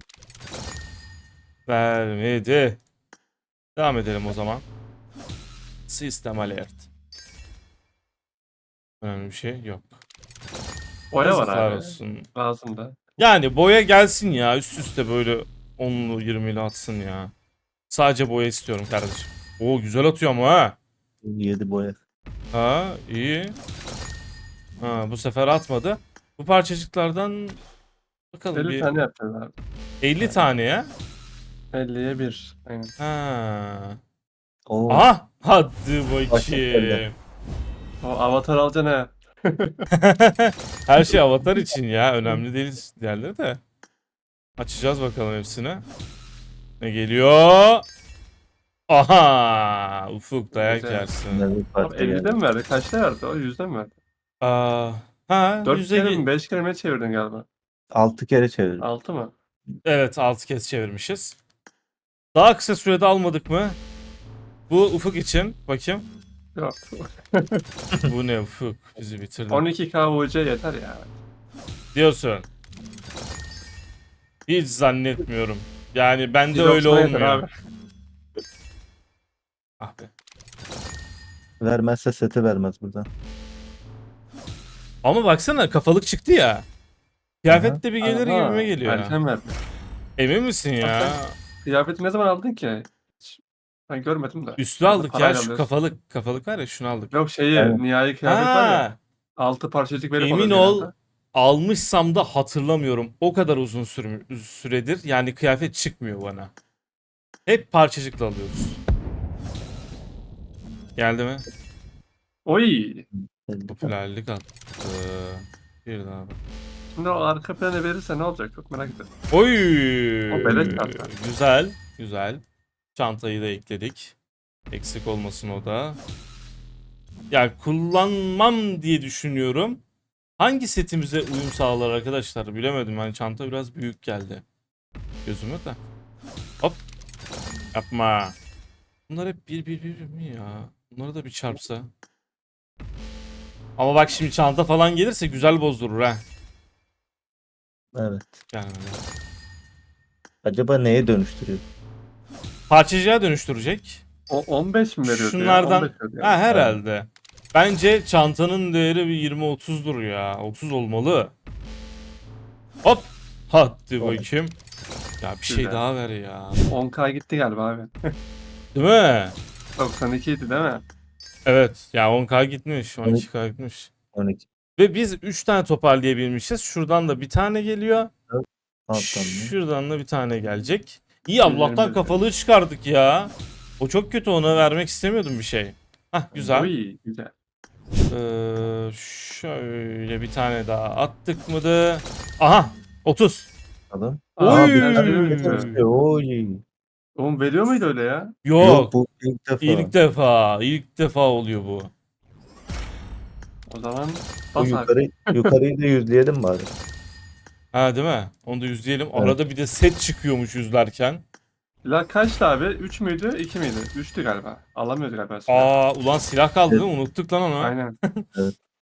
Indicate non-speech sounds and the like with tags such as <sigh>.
Vermedi. Devam edelim o zaman. System alert. Önemli bir şey yok. Boya var abi. olsun. Lazım da. Yani boya gelsin ya üst üste böyle 10'lu 20'li atsın ya. Sadece boya istiyorum kardeşim. Oo güzel atıyor ama ha. 7 boya. Ha iyi. Ha bu sefer atmadı. Bu parçacıklardan bakalım 50 bir tane yapacağız abi. 50 tane ya. 50'ye 1. Aynen. Ha. Oo. Aha hadi bakayım. O avatar alacaksın ha. <laughs> Her şey avatar için ya. Önemli değil diğerleri de. Açacağız bakalım hepsini. Ne geliyor? Aha! Ufuk dayak Güzel. yersin. Ne bir Abi parça 50'de geldi. mi verdi? Kaçta verdi? O 100'de mi verdi? Aa, ha, 4 yüze kere mi 5 kere mi çevirdin galiba? 6 kere çevirdim. 6 mı? Evet 6 kez çevirmişiz. Daha kısa sürede almadık mı? Bu Ufuk için. Bakayım. Yok. <laughs> Bu ne Ufuk? Bizi bitirdi. 12k UC yeter ya. Diyorsun. Hiç zannetmiyorum. Yani bende 190 öyle olmuyor. Abi. Ah be. Vermezse seti vermez buradan. Ama baksana kafalık çıktı ya. Kıyafet de bir gelir Aha, gibime geliyor. Erken verdi. Emin misin ya? Kıyafeti ne zaman aldın ki? Ben görmedim de. Üstü aldık ya Parayla şu alıyorsun. kafalık. Kafalık var ya şunu aldık. Yok şeyi Evet. nihai kıyafet var ya. Ha, 6 parçacık verip emin alıyor ol genelde. almışsam da hatırlamıyorum. O kadar uzun sürü- süredir yani kıyafet çıkmıyor bana. Hep parçacıkla alıyoruz. Geldi mi? Oy. Popülerlik attı. Bir daha bak. Şimdi o arka planı verirse ne olacak çok merak ettim. Oy! O beleş. Güzel, güzel. Çantayı da ekledik. Eksik olmasın o da. Ya kullanmam diye düşünüyorum. Hangi setimize uyum sağlar arkadaşlar bilemedim. Hani çanta biraz büyük geldi. Gözüme de. Hop. Yapma. Bunlar hep bir bir bir mi ya? Bunları da bir çarpsa. Ama bak şimdi çanta falan gelirse güzel bozdurur ha. Evet. Gelmedi. Acaba neye dönüştürüyor? Parçacığa dönüştürecek. O 15 mi veriyordu Şunlardan- ya? 15 veriyor. Ha herhalde. Bence çantanın değeri bir 20-30'dur ya. 30 olmalı. Hop. Hadi bakayım. Ya bir şey Güzel. daha ver ya. 10k gitti galiba abi. Değil mi? 92 idi değil mi? Evet. Ya 10k gitmiş. 12k gitmiş. 12. Ve biz 3 tane toparlayabilmişiz. Şuradan da bir tane geliyor. Alttan mı? Şuradan da bir tane gelecek. İyi Allah'tan kafalığı çıkardık ya. O çok kötü ona vermek istemiyordum bir şey. Hah güzel. Oy güzel. Ee, şöyle bir tane daha attık mıydı? Aha 30. Bakalım. Aa, Oy! biraz veriyor. Oy. Oğlum veriyor muydu öyle ya? Yok. bu ilk defa. ilk defa. ilk defa oluyor bu. O zaman Bu bas abi. yukarı, yukarıyı da yüzleyelim bari. Ha değil mi? Onu da yüzleyelim. Evet. Arada bir de set çıkıyormuş yüzlerken. La kaçtı abi? 3 müydü? 2 miydi? 3'tü galiba. Alamıyordu galiba. silah. Aa ulan silah kaldı değil mi? Unuttuk lan onu. Aynen.